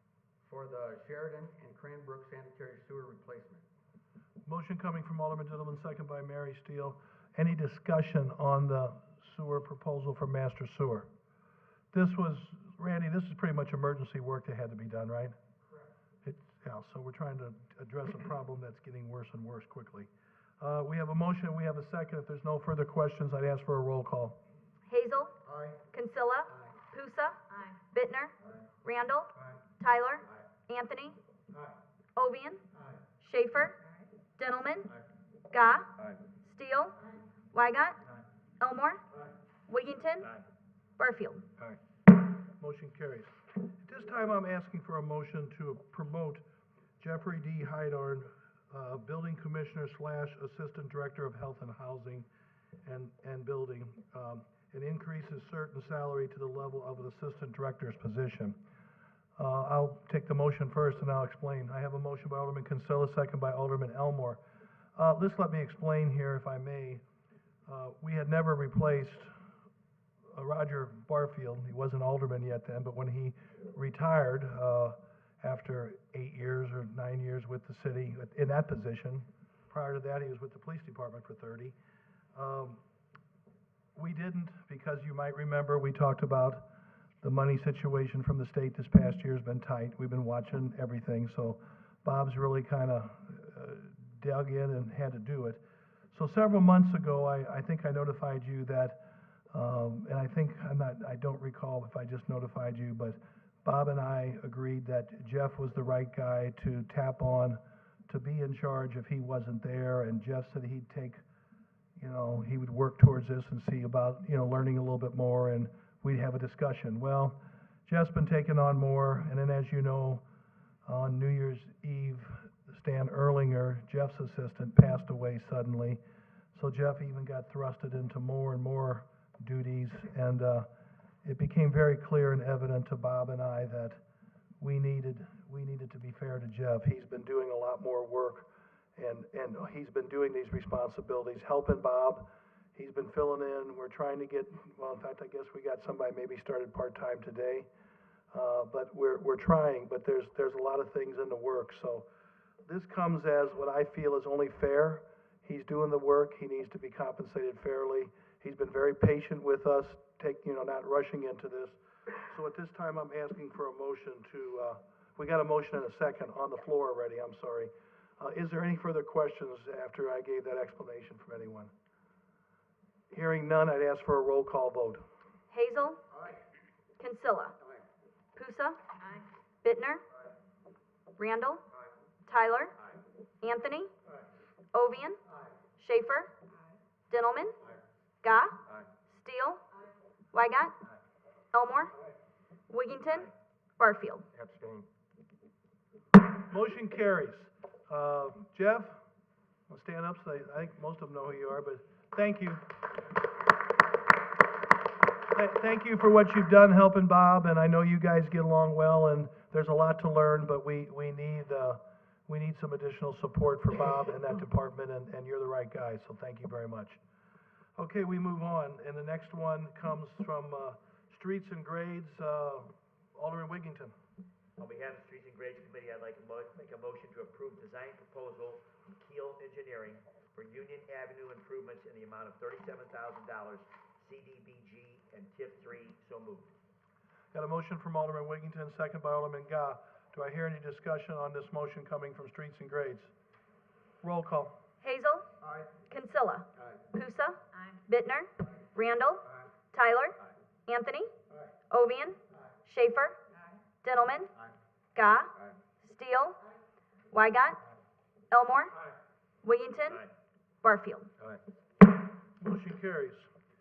for the Sheridan and Cranbrook sanitary sewer replacement. Motion coming from Alderman Dillman, second by Mary Steele. Any discussion on the sewer proposal for master sewer? This was, Randy, this is pretty much emergency work that had to be done, right? Correct. It's, yeah, so we're trying to address a problem that's getting worse and worse quickly. Uh, we have a motion, we have a second. If there's no further questions, I'd ask for a roll call. Hazel. Aye. Consilla. Pusa. Bittner. Randall. Tyler. Anthony. Ovian. Schaefer. Dentelman. Gah. Steele. Wygant. Elmore. Wiggington. Barfield. Motion carries. At this time, I'm asking for a motion to promote Jeffrey D. Hydarn, uh, Building Commissioner slash Assistant Director of Health and Housing and, and Building, um, and increase his certain salary to the level of an Assistant Director's position. Uh, I'll take the motion first and I'll explain. I have a motion by Alderman Kinsella, second by Alderman Elmore. Uh, just let me explain here, if I may. Uh, we had never replaced uh, Roger Barfield, he wasn't alderman yet then, but when he retired, uh, after eight years or nine years with the city in that position, prior to that, he was with the police department for thirty. Um, we didn't, because you might remember, we talked about the money situation from the state this past year's been tight. We've been watching everything, so Bob's really kind of dug in and had to do it. So several months ago, I, I think I notified you that, um, and I think, I'm not, I don't recall if I just notified you, but Bob and I agreed that Jeff was the right guy to tap on, to be in charge if he wasn't there, and Jeff said he'd take you know, he would work towards this and see about, you know, learning a little bit more, and we'd have a discussion. Well, Jeff's been taking on more, and then as you know, on New Year's Eve, Stan Erlinger, Jeff's assistant, passed away suddenly. So Jeff even got thrusted into more and more duties, and, uh, it became very clear and evident to Bob and I that we needed, we needed to be fair to Jeff. He's been doing a lot more work and, and he's been doing these responsibilities, helping Bob. He's been filling in, we're trying to get, well, in fact, I guess we got somebody maybe started part-time today. Uh, but we're, we're trying, but there's, there's a lot of things in the works, so this comes as what I feel is only fair. He's doing the work, he needs to be compensated fairly. He's been very patient with us, take, you know, not rushing into this. So at this time, I'm asking for a motion to, uh, we got a motion and a second on the floor already, I'm sorry. Uh, is there any further questions after I gave that explanation from anyone? Hearing none, I'd ask for a roll call vote. Hazel. Consilla. Pusa. Bittner. Randall. Tyler. Anthony. Ovian. Schaefer. Dentelman. Gah. Steele. Wygant. Elmore. Wiggington. Barfield. Abstain. Motion carries. Uh, Jeff, well, stand up, so they- I think most of them know who you are, but thank you. Th- Thank you for what you've done helping Bob, and I know you guys get along well, and there's a lot to learn, but we, we need, uh, we need some additional support for Bob and that department, and, and you're the right guy, so thank you very much. Okay, we move on, and the next one comes from, uh, Streets and Grades, uh, Alderman Wiggington. On behalf of the Streets and Grades Committee, I'd like to mo- make a motion to approve design proposal from Keel Engineering for Union Avenue improvements in the amount of thirty-seven thousand dollars, CDBG and TIF three, so moved. Got a motion from Alderman Wiggington, second by Alderman Gah. Do I hear any discussion on this motion coming from Streets and Grades? Roll call. Hazel. Consilla. Pusa. Bittner. Randall. Tyler. Anthony. Ovian. Schaefer. Dentelman. Gah. Steele. Wygant. Elmore. Wiggington. Barfield. Motion carries.